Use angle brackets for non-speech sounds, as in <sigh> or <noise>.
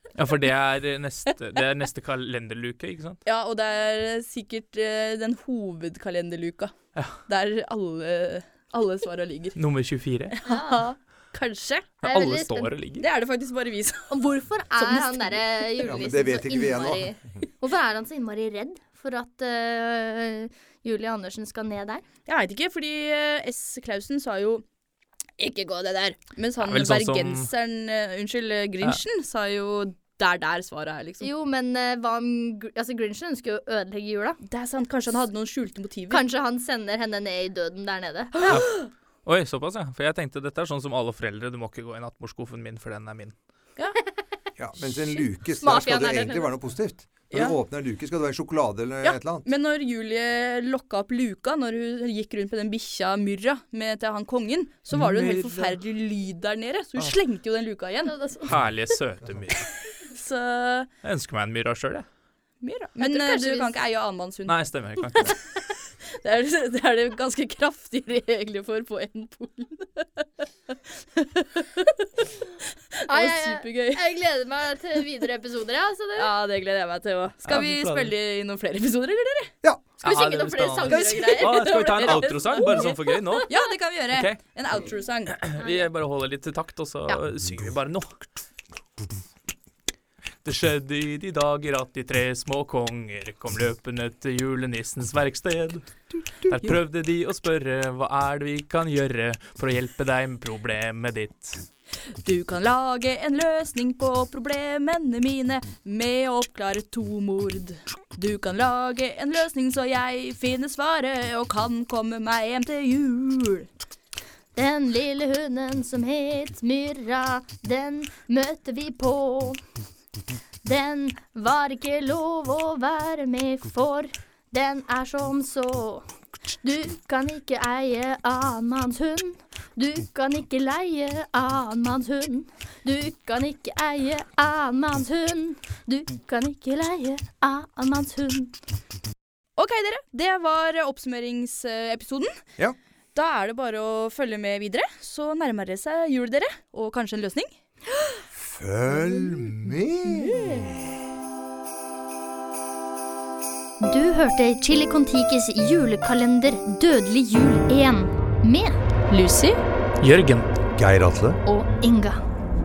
Ja, for det er neste, det er neste kalenderluke, ikke sant? ja, og det er sikkert eh, den hovedkalenderluka. Der alle, alle <laughs> svara ligger. Nummer 24. Kanskje. Jeg er Alle veldig spent. står og ligger. Det er det faktisk bare vi som Og Hvorfor er han derre men julenissen det vet så ikke vi ennå. innmari Hvorfor er han så innmari redd for at øh, Julie Andersen skal ned der? Jeg veit ikke, fordi eh, S. Klausen sa jo ikke gå det der. Mens han Det er vel sånn som- bergenseren eh, Unnskyld, eh, Grinchen sa jo der, der svaret er, liksom. Jo, men øh, hva om Gr- altså, Grinchen ønsker jo å ødelegge jula. Det er sant. Kanskje han hadde noen skjulte motiver. Kanskje han sender henne ned i døden der <gasps> nede. Oi, såpass, ja. For jeg tenkte dette er sånn som alle foreldre, du må ikke gå i nattbordskuffen min, for den er min. Ja, mens en luke der Mafiaen skal er det der egentlig nede. være noe positivt. Når Ja. du åpner en luke, skal det være sjokolade eller Ja, et eller annet. Men når Julie lokka opp luka, når hun gikk rundt med den bikkja Myrra med til han kongen, så var det jo en helt Myrra. forferdelig lyd der nede. Så hun Ah. slengte jo den luka igjen. Herlige, søte myr. Så Jeg ønsker meg en myra sjøl, jeg. Myrra. Men tror eh, kanskje du vi- kan ikke eie annenmannshund. Nei, stemmer. Jeg kan ikke det. Det er <laughs> det er det ganske kraftige regler for på en polen. Det Ai, ai, var ai. supergøy. Jeg gleder meg til videre episoder. Ja, så det. Ja, det gleder jeg meg til òg. Ja, Skal vi fy faen. spille i noen flere episoder, eller? Skal vi Ja, synge det noen blir flere spennende. sanger og greier? Å, skal vi ta en outrosang, bare sånn for gøy nå? Ja, det kan vi gjøre. Ok. En outro-sang. Vi bare holder litt takt, og så Ja. synger vi bare nå. Det skjedde i de dager at de tre små konger kom løpende til julenissens verksted. Der prøvde de å spørre hva er det vi kan gjøre for å hjelpe deg med problemet ditt. Du kan lage en løsning på problemene mine med å oppklare to mord. Du kan lage en løsning så jeg finner svaret og kan komme meg hjem til jul. Den lille hunden som het Myrra, den møtte vi på. Den var ikke lov å være med for, den er som så. Du kan ikke eie annenmanns hund. Du kan ikke leie annenmanns hund. Du kan ikke eie annenmanns hund. Du kan ikke leie annenmanns hund. OK, dere. Det var oppsummeringsepisoden. Ja. Da er det bare å følge med videre, så nærmer det seg jul, dere. Og kanskje en løsning. Følg med! Du hørte Chili Contikis julekalender Dødelig jul 1 med Lucy. Jørgen. Hmm. Geir Atle. og Inga.